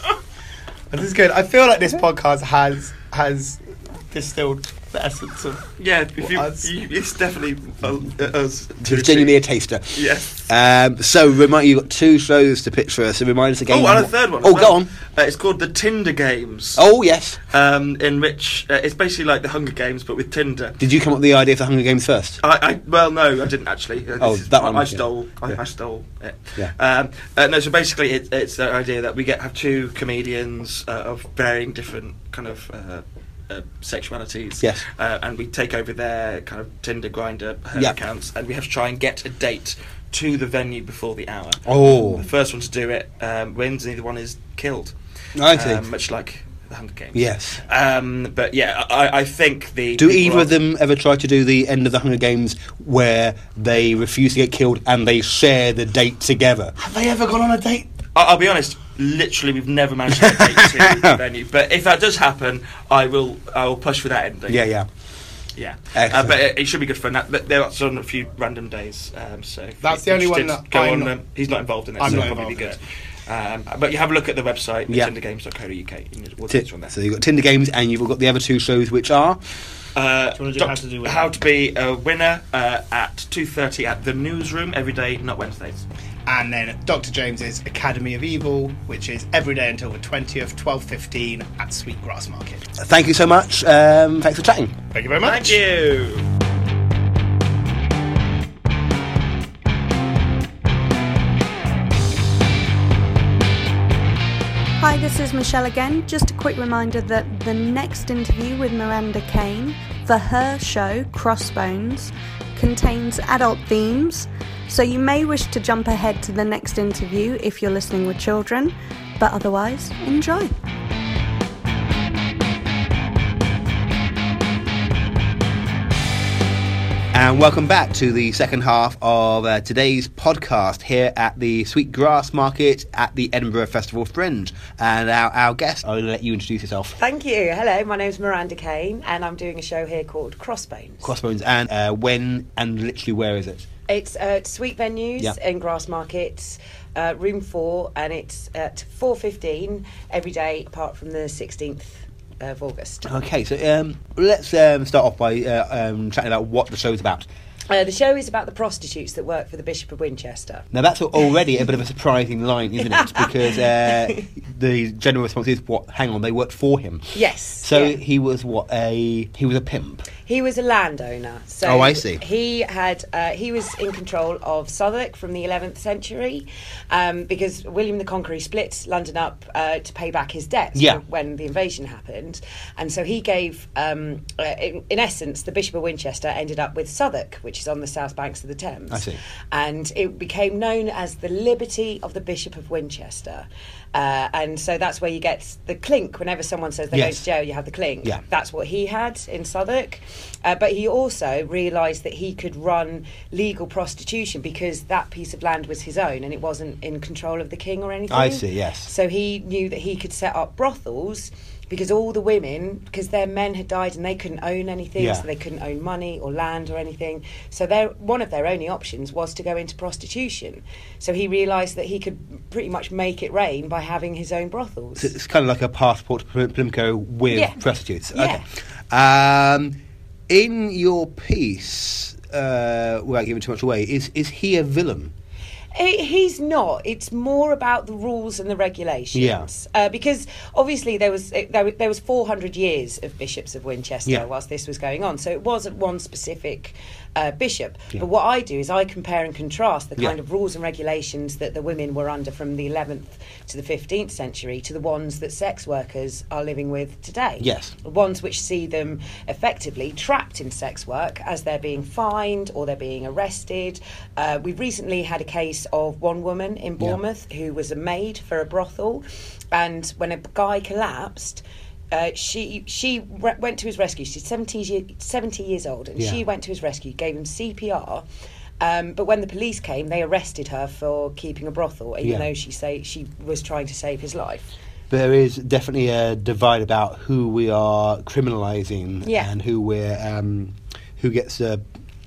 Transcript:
This is good. I feel like this podcast has has distilled the essence of Yeah, if you, Well, us- you, it's definitely uh, uh, us. It's genuinely a taster. Yes. Um, so remind you, have got two shows to pitch for us. So remind us again. Oh, and a what- third one. as Oh, well. go on. Uh, it's called the Tinder Games. Oh, yes. Um, in which uh, it's basically like the Hunger Games, but with Tinder. Did you come up with the idea for Hunger Games first? I, I well no I didn't actually. Uh, Oh, this is- that I, one, I yeah. stole. I, Yeah. I stole it. Yeah. Um, uh, no, so basically it, it's the idea that we get have two comedians uh, of varying different kind of. Uh, uh, sexualities, Yes. uh, and we take over their kind of Tinder grinder her Yeah. accounts, and we have to try and get a date to the venue before the hour. Oh. the first one to do it um, wins, and either one is killed. I see. Um, much like the Hunger Games. Yes. um, but yeah, I, I think the Do either people are- of them ever try to do the end of the Hunger Games where they refuse to get killed and they share the date together? Have they ever gone on a date? I- I'll be honest. Literally, we've never managed to get a date to the venue. But if that does happen, I will. I will push for that ending. Yeah, yeah. yeah. Uh, Excellent. but it, it should be good fun. That, but they're also on a few random days. Um, so if That's you're the only one interested, that go I'm on not- them. He's not involved in it. I'm so not it'll probably be involved good. Um, but you have a look at the website, Yeah. tindergames.co.uk. and We'll Ti- touch on that. So you've got Tinder Games and you've got the other two shows which are. Uh, Do you wanna do doc- how to do winner? how to be a winner uh, at two thirty at the newsroom every day, not Wednesdays. And then Dr. James's Academy of Evil, which is every day until the 20th, 12.15 at Sweet Grass Market. Thank you so much. Um, thanks for chatting. Thank you very much. Thank you. Hi, this is Michelle again. Just a quick reminder that the next interview with Miranda Kane for her show, Crossbones, contains adult themes, so you may wish to jump ahead to the next interview if you're listening with children, but otherwise, enjoy. And welcome back to the second half of uh, today's podcast here at the Sweet Grass Market at the Edinburgh Festival Fringe. And our, our guest, I'll let you introduce yourself. Thank you. Hello, my name's Miranda Kane, and I'm doing a show here called Crossbones. Crossbones and uh, when and literally where is it? it's at Sweet Venues Yeah. in Grass Market, uh, room four, and it's at four fifteen every day, apart from the sixteenth of August. Okay, so um, let's um, start off by uh, um, chatting about what the show's about. Uh, the show is about the prostitutes that work for the Bishop of Winchester. Now that's already a bit of a surprising line, isn't it? Because uh, the general response is, "What? Hang on, they worked for him." Yes. So yeah. he was what a he was a pimp. He was a landowner. So Oh, I see. He had uh, he was in control of Southwark from the 11th century, um, because William the Conqueror split London up uh, to pay back his debts Yeah. for when the invasion happened, and so he gave, um, uh, in, in essence, the Bishop of Winchester ended up with Southwark, which is on the south banks of the Thames. I see. And it became known as the Liberty of the Bishop of Winchester. Uh, and so that's where you get the clink. Whenever someone says they're going Yes. to jail, you have the clink. Yeah. That's what he had in Southwark. Uh, but he also realised that he could run legal prostitution because that piece of land was his own and it wasn't in control of the king or anything. I see, yes. So he knew that he could set up brothels because all the women, because their men had died and they couldn't own anything, Yeah. so they couldn't own money or land or anything. So their one of their only options was to go into prostitution. So he realised that he could pretty much make it rain by having his own brothels. So it's kind of like a passport to Plim- Plimco with Yeah. prostitutes. Yeah. Okay. Um, in your piece, uh, without giving too much away, is is he a villain? He- He's not. It's more about the rules and the regulations. Uh, because obviously there was eh, there, wa- there was 400 years of bishops of Winchester Yeah. whilst this was going on. So it wasn't one specific uh, bishop. Yeah. But what I do is I compare and contrast the kind Yeah. of rules and regulations that the women were under from the 11th to the 15th century to the ones that sex workers are living with today. Yes. The ones which see them effectively trapped in sex work as they're being fined or they're being arrested. Uh, we've recently had a case of one woman in Bournemouth who was a maid for a brothel, and when a guy collapsed, uh, she she re- went to his rescue. She's 70, year, 70 years old, and Yeah. she went to his rescue, gave him CPR. Um, but when the police came, they arrested her for keeping a brothel, even Yeah. though she say she was trying to save his life. There is definitely a divide about who we are criminalising Yeah. and who we're um, who gets uh,